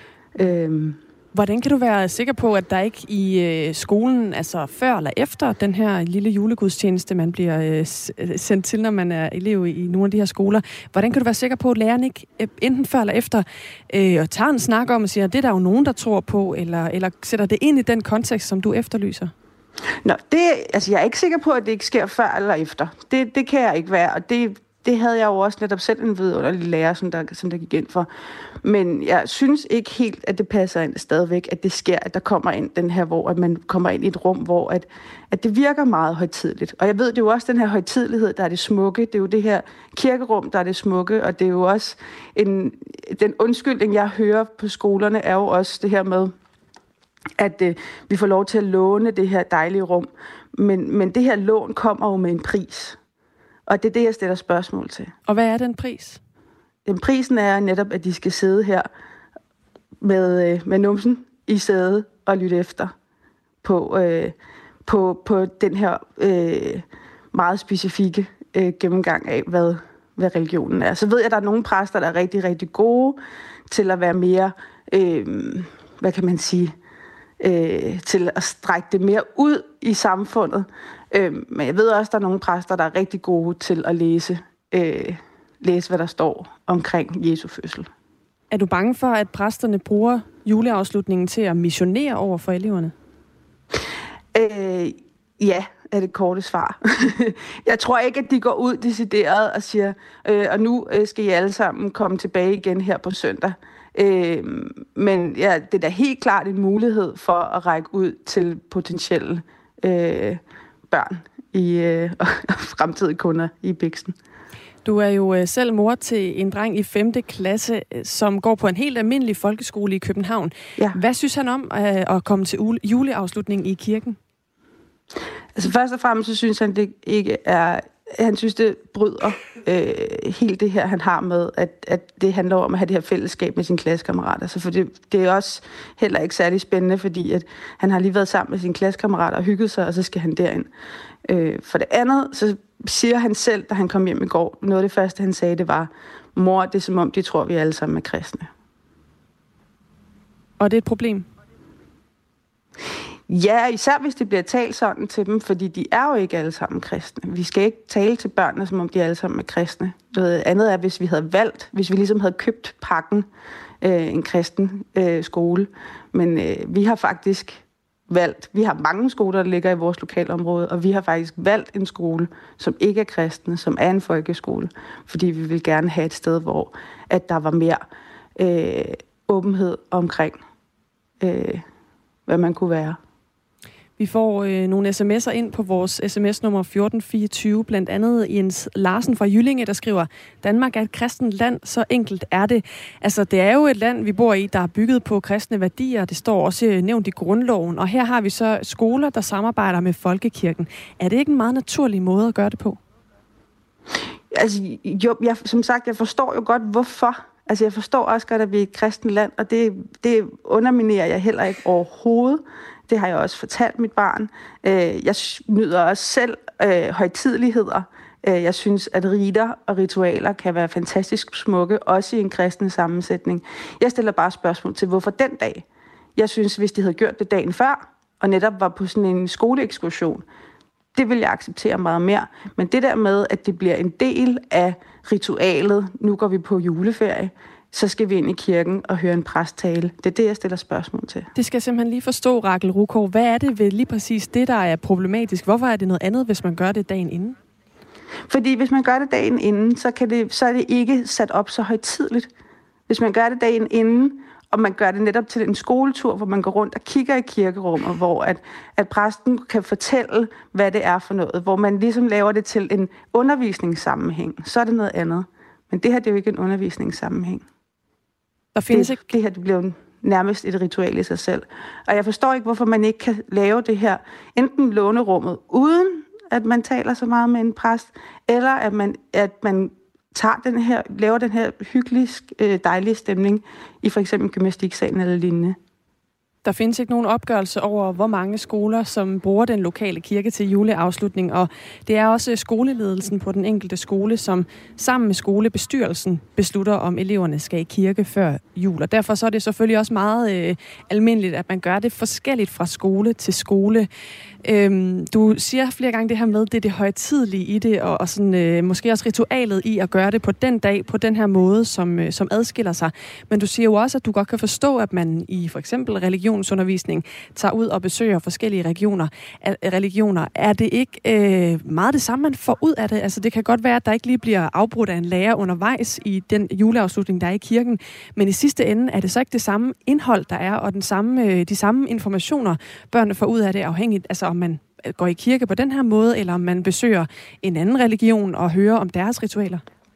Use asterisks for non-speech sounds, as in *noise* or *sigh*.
Øhm. Hvordan kan du være sikker på, at der ikke i øh, skolen, altså før eller efter den her lille julegudstjeneste, man bliver øh, øh sendt til, når man er elev i nogle af de her skoler, hvordan kan du være sikker på, at læreren ikke øh, enten før eller efter øh, tager en snak om og siger, at det er der jo nogen, der tror på, eller, eller sætter det ind i den kontekst, som du efterlyser? Nå, det, altså jeg er ikke sikker på, at det ikke sker før eller efter. Det, det kan jeg ikke være, og det, det havde jeg jo også netop selv en vidunderlig lærer, som der, som der gik ind for. Men jeg synes ikke helt, at det passer ind stadigvæk, at det sker, at der kommer ind den her, hvor at man kommer ind i et rum, hvor at, at det virker meget højtidligt. Og jeg ved, det er jo også den her højtidlighed, der er det smukke. Det er jo det her kirkerum, der er det smukke, og det er jo også en, den undskyldning, jeg hører på skolerne, er jo også det her med, at øh, vi får lov til at låne det her dejlige rum. Men, men det her lån kommer jo med en pris. Og det er det, jeg stiller spørgsmål til. Og hvad er den pris? Den prisen er netop, at de skal sidde her med, øh, med numsen i sædet og lytte efter på, øh, på, på den her øh, meget specifikke øh, gennemgang af, hvad, hvad religionen er. Så ved jeg, at der er nogle præster, der er rigtig, rigtig gode til at være mere, øh, hvad kan man sige, øh, til at strække det mere ud i samfundet. Øh, men jeg ved også, at der er nogle præster, der er rigtig gode til at læse, øh, læse hvad der står omkring Jesu fødsel. Er du bange for, at præsterne bruger juleafslutningen til at missionere over for eleverne? Øh, ja, er det korte svar. *laughs* jeg tror ikke, at de går ud decideret og siger, øh, og nu øh, skal I alle sammen komme tilbage igen her på søndag. Øh, men ja, det er da helt klart en mulighed for at række ud til potentielle øh, børn i øh, *laughs* fremtidige kunder i Bixen. Du er jo øh, selv mor til en dreng i 5. klasse, øh, som går på en helt almindelig folkeskole i København. Ja. Hvad synes han om øh, at komme til juleafslutning i kirken? Altså først og fremmest så synes han, det ikke er han synes, det bryder øh, helt det her, han har med, at, at det handler om at have det her fællesskab med sine klassekammerater. Så for det, det er også heller ikke særlig spændende, fordi at han har lige været sammen med sine klassekammerater og hygget sig, og så skal han derind. Øh, for det andet, så siger han selv, da han kom hjem i går, noget af det første, han sagde, det var, mor, det er som om, de tror, vi alle sammen er kristne. Og det er et problem? Ja, især hvis det bliver talt sådan til dem, fordi de er jo ikke alle sammen kristne. Vi skal ikke tale til børnene, som om de alle sammen er kristne. Det andet er, hvis vi havde valgt, hvis vi ligesom havde købt pakken, øh, en kristen øh, skole. Men øh, vi har faktisk valgt, vi har mange skoler, der ligger i vores lokalområde, og vi har faktisk valgt en skole, som ikke er kristne, som er en folkeskole, fordi vi vil gerne have et sted, hvor at der var mere øh, åbenhed omkring, øh, hvad man kunne være. Vi får øh, nogle sms'er ind på vores sms-nummer 1424, blandt andet Jens Larsen fra Jyllinge, der skriver, Danmark er et kristent land, så enkelt er det. Altså, det er jo et land, vi bor i, der er bygget på kristne værdier. Det står også øh, nævnt i grundloven. Og her har vi så skoler, der samarbejder med Folkekirken. Er det ikke en meget naturlig måde at gøre det på? Altså, jo, jeg, som sagt, jeg forstår jo godt, hvorfor. Altså, jeg forstår også godt, at vi er et kristent land, og det, det underminerer jeg heller ikke overhovedet. Det har jeg også fortalt mit barn. Øh, jeg nyder også selv øh, højtidligheder. Øh, jeg synes, at riter og ritualer kan være fantastisk smukke, også i en kristen sammensætning. Jeg stiller bare spørgsmål til, hvorfor den dag? Jeg synes, hvis de havde gjort det dagen før, og netop var på sådan en skoleekskursion, det vil jeg acceptere meget mere. Men det der med, at det bliver en del af ritualet, nu går vi på juleferie, så skal vi ind i kirken og høre en præsttale. Det er det, jeg stiller spørgsmål til. Det skal jeg simpelthen lige forstå, Rakel Rukov. Hvad er det ved lige præcis det, der er problematisk? Hvorfor er det noget andet, hvis man gør det dagen inden? Fordi hvis man gør det dagen inden, så, kan det, så er det ikke sat op så højtidligt. Hvis man gør det dagen inden, og man gør det netop til en skoletur, hvor man går rundt og kigger i kirkerummet, hvor at, at præsten kan fortælle, hvad det er for noget, hvor man ligesom laver det til en undervisningssammenhæng, så er det noget andet. Men det her det er jo ikke en undervisningssammenhæng. Der findes det, ikke... det her det bliver nærmest et ritual i sig selv. Og jeg forstår ikke, hvorfor man ikke kan lave det her, enten lånerummet, uden at man taler så meget med en præst, eller at man, at man tager den her, laver den her hyggelige, øh, dejlige stemning i for eksempel gymnastiksalen eller lignende. Der findes ikke nogen opgørelse over, hvor mange skoler, som bruger den lokale kirke til juleafslutning, og det er også skoleledelsen på den enkelte skole, som sammen med skolebestyrelsen beslutter, om eleverne skal i kirke før jul. Og derfor så er det selvfølgelig også meget øh, almindeligt, at man gør det forskelligt fra skole til skole. Øhm, du siger flere gange det her med, det er det højtidlige i det, og, og sådan, øh, måske også ritualet i at gøre det på den dag, på den her måde, som, øh, som adskiller sig. Men du siger jo også, at du godt kan forstå, at man i for eksempel religionsundervisning tager ud og besøger forskellige regioner. religioner. Er det ikke øh, meget det samme, man får ud af det? Altså det kan godt være, at der ikke lige bliver afbrudt af en lærer undervejs i den juleafslutning, der er i kirken, men i sidste ende er det så ikke det samme indhold, der er, og den samme, øh, de samme informationer, børnene får ud af det, afhængigt altså om man øh, går i kirke på den her måde, eller om man besøger en anden religion og hører om deres ritualer?